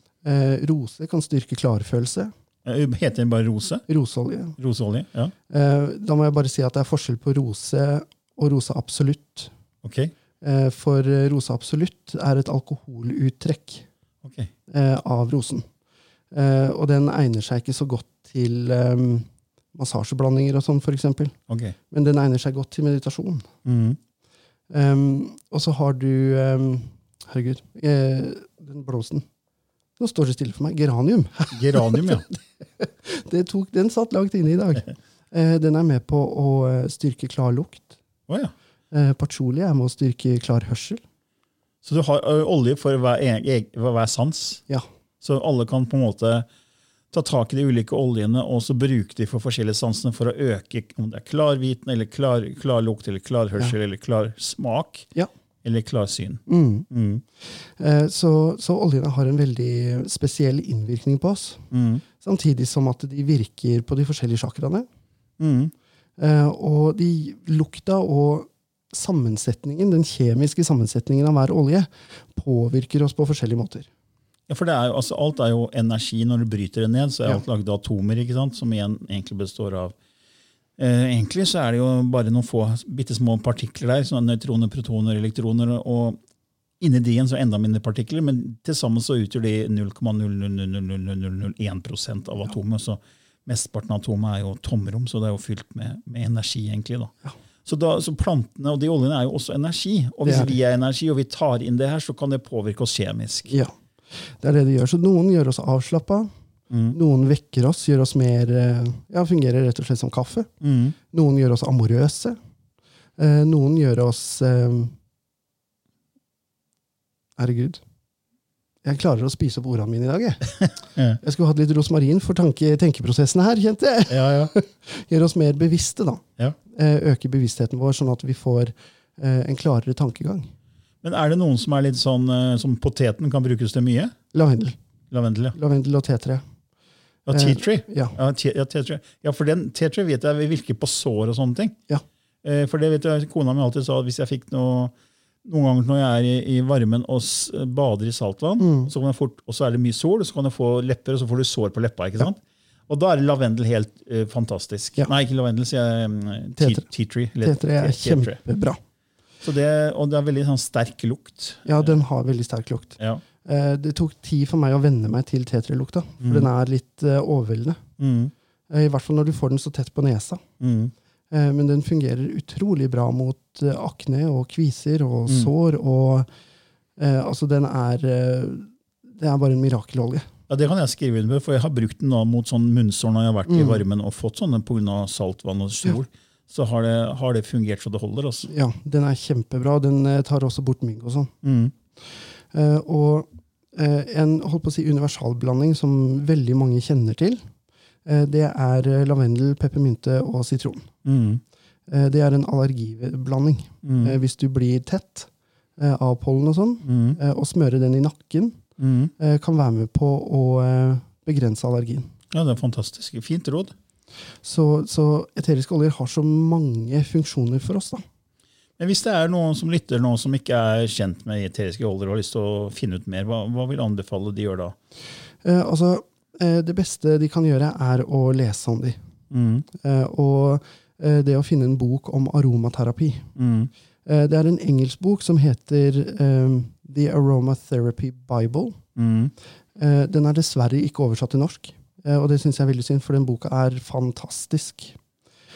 Eh, rose kan styrke klarfølelse. Eh, Heter den bare rose? Roseolje. Roseolje? Ja. Eh, da må jeg bare si at det er forskjell på rose og rose absolutt. Ok. Eh, for rose absolutt er et alkoholuttrekk ok. eh, av rosen. Eh, og den egner seg ikke så godt til eh, massasjeblandinger og sånn, for eksempel. ok. Men den egner seg godt til meditasjon. Mm. Em, Ehm, og så har du em, Herregud, eh, den blomsten. Nå står det stille for meg. Geranium. Geranium, ja. Det tok, den satt langt inne i dag. Eh, den er med på å eh, styrke klar lukt. Å ja. Eh, patchouli er med å styrke klar hørsel. Så du har ø, olje for hver, e- e- for hver sans? Ja. Så alle kan på en måte ta tak i de ulike oljene og så bruke de for forskjellige sansene for å øke om det er klarviten, eller klar, klarlukt, eller klarhørsel, eller klarsmak, Ja. eller klarsyn. Mm. Mm. Eh, så, så oljene har en veldig spesiell innvirkning på oss. Mm. Samtidig som at de virker på de forskjellige chakraene. Mm. Eh, og de lukta og sammensetningen, den kjemiske sammensetningen av hver olje påvirker oss på forskjellige måter. Ja, for det er jo, altså, Alt er jo energi når du bryter det ned. Så er Ja. alt laget av atomer, ikke sant? som igjen egentlig består av eh, Egentlig så er det jo bare noen få bitte små partikler der. sånn Nøytroner, protoner, elektroner. og Inni de igjen så er enda mindre partikler, men til sammen så utgjør de 0,0000001 av atomet. Så mesteparten av atomet er jo tomrom, så det er jo fylt med, med energi. egentlig da. Så, da, så plantene og de oljene er jo også energi. Og Det hvis er det. vi er energi, og vi tar inn det her, så kan det påvirke oss kjemisk. Ja, det er det de gjør. Så noen gjør oss avslappa. Noen vekker oss, gjør oss mer eh, Ja, fungerer rett og slett som kaffe. Mm. Noen gjør oss amorøse. Eh, noen gjør oss eh, Herregud. Jeg klarer å spise opp ordene mine i dag. Jeg, Ja. jeg skulle hatt litt rosmarin for tanke, tenkeprosessen her. kjente jeg. Ja, ja. Gjør oss mer bevisste, da. Ja. Eh, øker bevisstheten vår, sånn at vi får eh, en klarere tankegang. Men er det noen som er litt sånn eh, som poteten kan brukes til mye? Lavendel, Lavendel, ja. Lavendel og tetre. Ja, tea tree. Ja. Ja, te, ja, tea tree. ja for den tea tree vet jeg virker på sår og sånne ting. Ja. Eh, For det vet jeg, kona mi alltid sa at hvis jeg fikk noe noen ganger når jeg er i, i varmen og s- bader i saltvann, så kan jeg fort, og så er det mye sol, så kan du få lepper, og så får du sår på leppa. ikke sant? Og da er lavendel helt eh, fantastisk. Ja. Nei, ikke lavendel, sier jeg. mm, tea- Tetre. Tea tree. eller Tetre er te- tea tree. kjempebra. Så det, og det er veldig sånn sterk lukt. Ja, den har veldig sterk lukt. Ja. Eh, det tok tid for meg å venne meg til tetrelukta, for den er litt eh, overveldende. Mm, Eh, I hvert fall når du får den så tett på nesa. mm, Eh, Men den fungerer utrolig bra mot eh, akne og kviser og sår. Og eh, altså, den er eh, Det er bare en mirakelolje. Ja, Det kan jeg skrive under på, for jeg har brukt den da mot sånn munnsår når jeg har vært i varmen og fått sånne pga. saltvann og sol. Så har det, har det fungert så det holder. altså. Ja, den er kjempebra. og Den eh, tar også bort mygg og sånn. Mm. Eh, Og eh, en holdt på å si, universalblanding som veldig mange kjenner til, eh, det er eh, lavendel, peppermynte og sitron. Mm. Eh, Det er en allergiblanding. Mm. Eh, Hvis du blir tett, eh, av pollen og sånn, Mm. eh, og smøre den i nakken, Mm. eh, kan være med på å eh, begrense allergien. Ja, det er fantastisk. Fint råd. Så, så eteriske oljer har så mange funksjoner for oss. da. Men hvis det er noen som lytter nå som ikke er kjent med eteriske oljer og har lyst til å finne ut mer, hva, hva vil du anbefale de gjør da? Eh, altså, eh, det beste de kan gjøre, er å lese om de. Mm. Eh, og eh, det å finne en bok om aromaterapi. Mm. Eh, det er en engelsk bok som heter eh, The Aromatherapy Bible. Mm. Eh, den er dessverre ikke oversatt til norsk, eh, og det syns jeg er veldig synd, for den boka er fantastisk.